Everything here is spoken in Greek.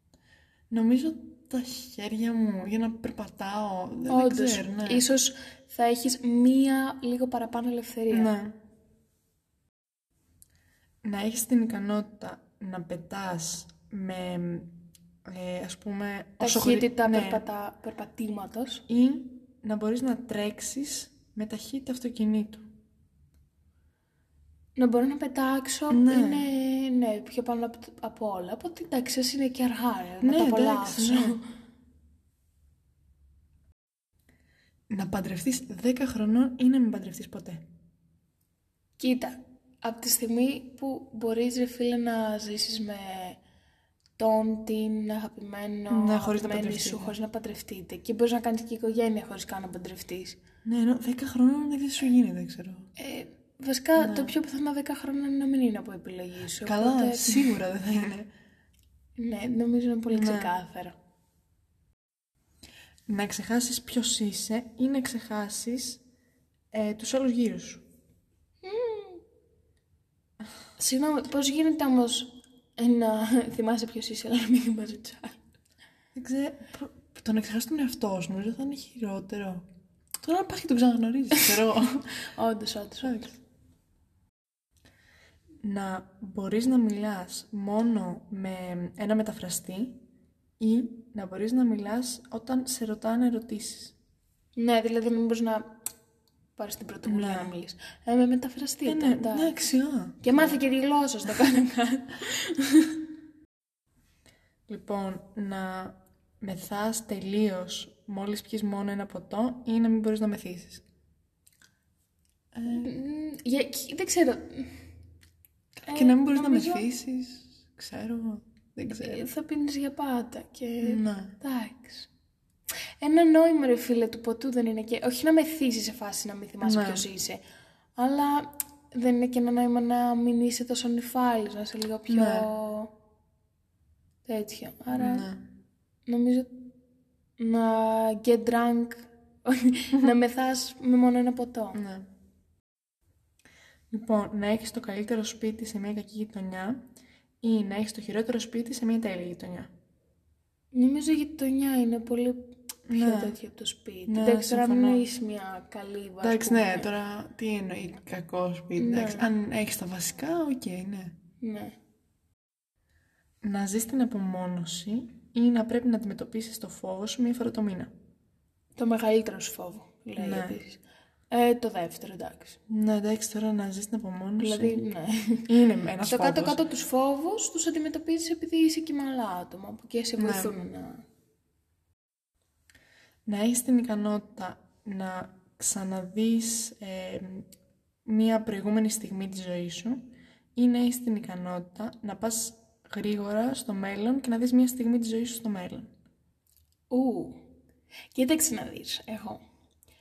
νομίζω τα χέρια μου για να περπατάω. Δεν, δεν Όντως, ξέρω, ναι. ίσως θα έχεις μία λίγο παραπάνω ελευθερία. Ναι. Να έχεις την ικανότητα να πετάς με, ε, ας πούμε... όσο χρει- ταχύτητα ναι. περπατά, περπατήματος. Ή να μπορείς να τρέξεις με ταχύτητα αυτοκινήτου. Να μπορώ να πετάξω Ναι. είναι ναι, πιο πάνω από, από όλα. Οπότε εντάξει, ας είναι και αργά, ρε, να Ναι, τα εντάξει, απολαύσω. ναι. Να παντρευτείς 10 χρονών ή να μην παντρευτείς ποτέ. Κοίτα, από τη στιγμή που μπορείς ρε φίλε να ζήσεις με τον, την αγαπημένο, Ναι, χωρίς να αγαπημένη παντρευτείτε. σου, χωρίς να παντρευτείτε. Και μπορείς να κάνεις και οικογένεια χωρίς καν να παντρευτείς. Ναι, ενώ 10 χρονών δεν σου γίνεται, δεν ξέρω. Ε, βασικά το πιο πιθανό 10 χρόνια είναι να μην είναι από επιλογή σου. Ναι. Καλά, οπότε, σίγουρα δεν θα είναι. ναι, νομίζω είναι πολύ Ναι. ξεκάθαρα. να ξεχάσεις ποιος είσαι ή να ξεχάσεις ε, τους άλλους γύρω σου. Συγγνώμη, πώς γίνεται όμως ε, να θυμάσαι ποιος είσαι, αλλά να μην θυμάσαι τους άλλους. Δεν ξέρω. π- Το να ξεχάσει τον εαυτό σου νομίζω θα είναι χειρότερο. Τώρα να πας και τον ξαναγνωρίζει, ξέρω εγώ. Όντως, όντως, όντως. Εντάξει. να μπορείς να μιλάς μόνο με ένα μεταφραστή ή να μπορείς να μιλάς όταν σε ρωτάνε ερωτήσεις. Ναι, δηλαδή μην μπορείς να πάρεις την πρωτοβουλία Ναι. να μιλήσεις. Ε, με μεταφραστή Ε, ήταν, ναι, εντάξει. εντάξει, α. Και μάθε και τη γλώσσα στο κάνω κάτι. Λοιπόν, να μεθάς τελείως μόλις πιείς μόνο ένα ποτό ή να μην μπορείς να μεθύσεις. Μ, για- κι- δεν ξέρω. και να μην μπορείς νομίζω- να μεθύσεις, ξέρω εγώ. Δεν ξέρω. Ε, Θα πίνεις για πάντα και... Ναι. Εντάξει. Ένα νόημα ρε φίλε του ποτού δεν είναι και... Όχι να με θύσεις σε φάση να μην θυμάσαι Ναι. ποιος είσαι. Αλλά δεν είναι και ένα νόημα να μην είσαι τόσο νυφάλιος, να είσαι λίγο πιο... Ναι. Τέτοιο. Άρα... Ναι. Νομίζω να get drunk, να μεθάς με μόνο ένα ποτό. Ναι. Λοιπόν, να έχεις το καλύτερο σπίτι σε μια κακή γειτονιά ή να έχεις το χειρότερο σπίτι σε μια τέλεια γειτονιά. Νομίζω η γειτονιά είναι πολύ πιο Ναι. τέτοιο από το σπίτι. Ναι, Δεν ξέρω αν συμφωνώ. είσαι μια καλή βάση. Εντάξει, ναι, τώρα τι εννοεί κακό σπίτι. Ναι. Εντάξει, αν έχεις τα βασικά, οκ, ναι. Ναι. Να ζεις την απομόνωση ή να πρέπει να αντιμετωπίσεις το φόβο σου μία φορά το μήνα. Το μεγαλύτερο σου φόβο, λέει Ναι. επίσης. Ε, το δεύτερο, εντάξει. Ναι, εντάξει, τώρα να ζεις την απομόνωση. Δηλαδή, ναι. είναι ένα Στο φόβο. κάτω-κάτω τους φόβους τους αντιμετωπίζεις επειδή είσαι και με άλλα Ναι. άτομα που και σε βοηθούν να... Να έχεις την ικανότητα να ξαναδείς ε, μία προηγούμενη στιγμή της ζωής σου ή να έχεις την ικανότητα να πας γρήγορα στο μέλλον και να δεις μία στιγμή της ζωής σου στο μέλλον. Ου. Κοίταξε να δεις, εγώ.